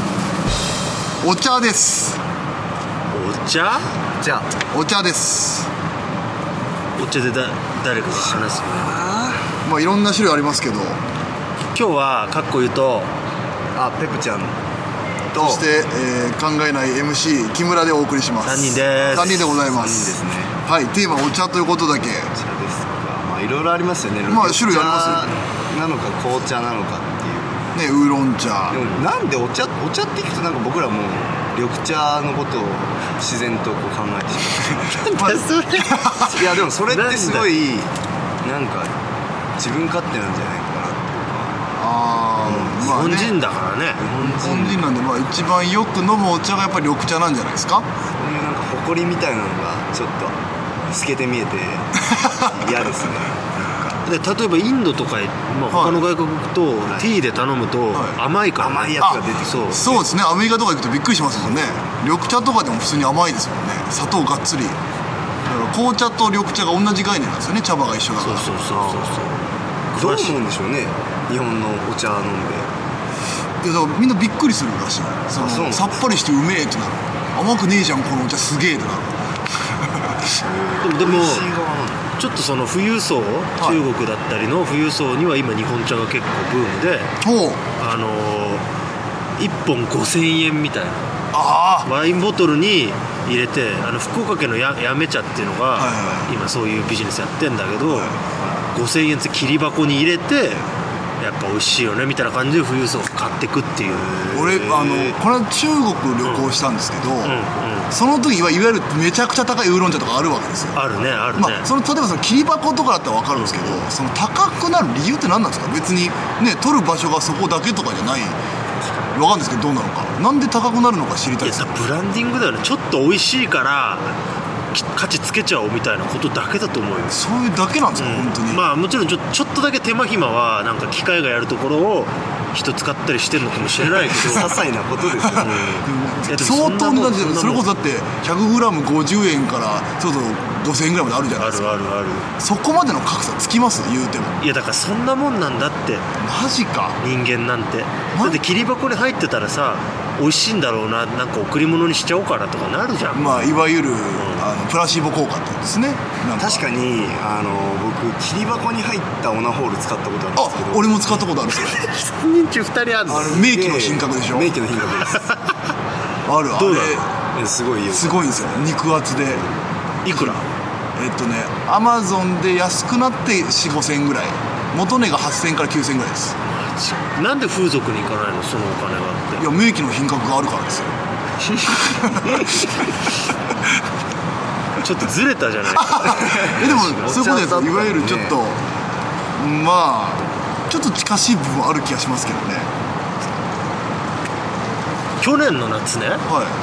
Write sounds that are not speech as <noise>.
お茶ですお茶じゃあお茶ですお茶でだ誰かが話すねまあいろんな種類ありますけど今日はかっこ言うとあペプちゃんとそして、えー考えない MC 木村でお送りします三人です3人でございま三人ですすねはいテーマお茶ということだけお茶ですかまあいろいろありますよねまあ種類ありますなのか紅茶なのかっていねウうーロン茶でもなんでお茶お茶って聞くとなんか僕らもう緑茶のことを自然とこう考えてしまうまあいやでもそれってすごいなんか自分勝手なんじゃないかなあー日まあ本ね人だからね日本人なんで、まあ、一番よく飲むお茶がやっぱり緑茶なんじゃないですかそういうなんか誇りみたいなのがちょっと透けて見え <laughs> て嫌ですねで例えばインドとか、まあ、はい他の外国といティーで頼むとはい甘いから、甘いやつが出てくるそうそうですねアメリカとか行くとびっくりしますもんね緑茶とかでも普通に甘いですもんね砂糖がっつりだから紅茶と緑茶が同じ概念なんですよね茶葉が一緒だかそうらそうそうそうそうどう詳しい思うんでしょうね日本のお茶飲んでいやだからみんなびっくりするらしいそのそうなんださっぱりしてうめえってなる甘くねえじゃんこのお茶すげえってなるでもでも美味しい側なんだちょっとその富裕層、い中国だったりの富裕層には今日本茶が結構ブームでほうあのー、1本5000円みたいなあワインボトルに入れてあの福岡県のややめ茶っていうのが、はい今そういうビジネスやってんだけど、い5000円って切り箱に入れてやっぱ美味しいよねみたいな感じで富裕層が買ってくっていうあ俺あのこれ中国旅行したんですけど、うんうんその時はいわゆるめちゃくちゃ高いウーロン茶とかあるわけですよあるねあるね、まあ、その例えばその切り箱とかだったら分かるんですけど、その高くなる理由って何なんですか別にね取る場所がそこだけとかじゃない分かんないですけどどうなのかなんで高くなるのか知りたいいですやだブランディングだよねちょっと美味しいからき価値つけちゃおうみたいなことだけだと思うよそういうだけなんですか、本当に、まあもちろんちょちょっとだけ手間暇はなんか機械がやるところを人使ったりしてるのかもしれないけ些ど細なことですよねいやでも相当なじゃないそれんなもこんんなもんそだって 100g50 円からちょっと5000円ぐらいまであるじゃないあでするかあるあるそこまでの格差つきます言うてもいやだからそんなもんなんだってマジか人間なんてだって切り箱に入ってたらさ美味しいんだろうななんか贈り物にしちゃおうかなとかなるじゃん、まあいわゆる、あのプラシーボ効果ってことですねなん確かにあの僕切り箱に入ったオナホール使ったことあるんですけあど俺も使ったことあるんですよ3人中2人あるのあれ名器の品格でしょ名器の品格です <laughs> あるあどうなのれえすごいよすごいんですよ肉厚でいくらえっとねアマゾンで安くなって4 5千円ぐらい元値が8000円から9000円ぐらいですなんで風俗に行かないのそのお金があっていや名器の品格があるからです <laughs> よちょっとずれたじゃないえでもそういうことですお茶だったのねいわゆるちょっとまあちょっと近しい部分はある気がしますけどね去年の夏ねは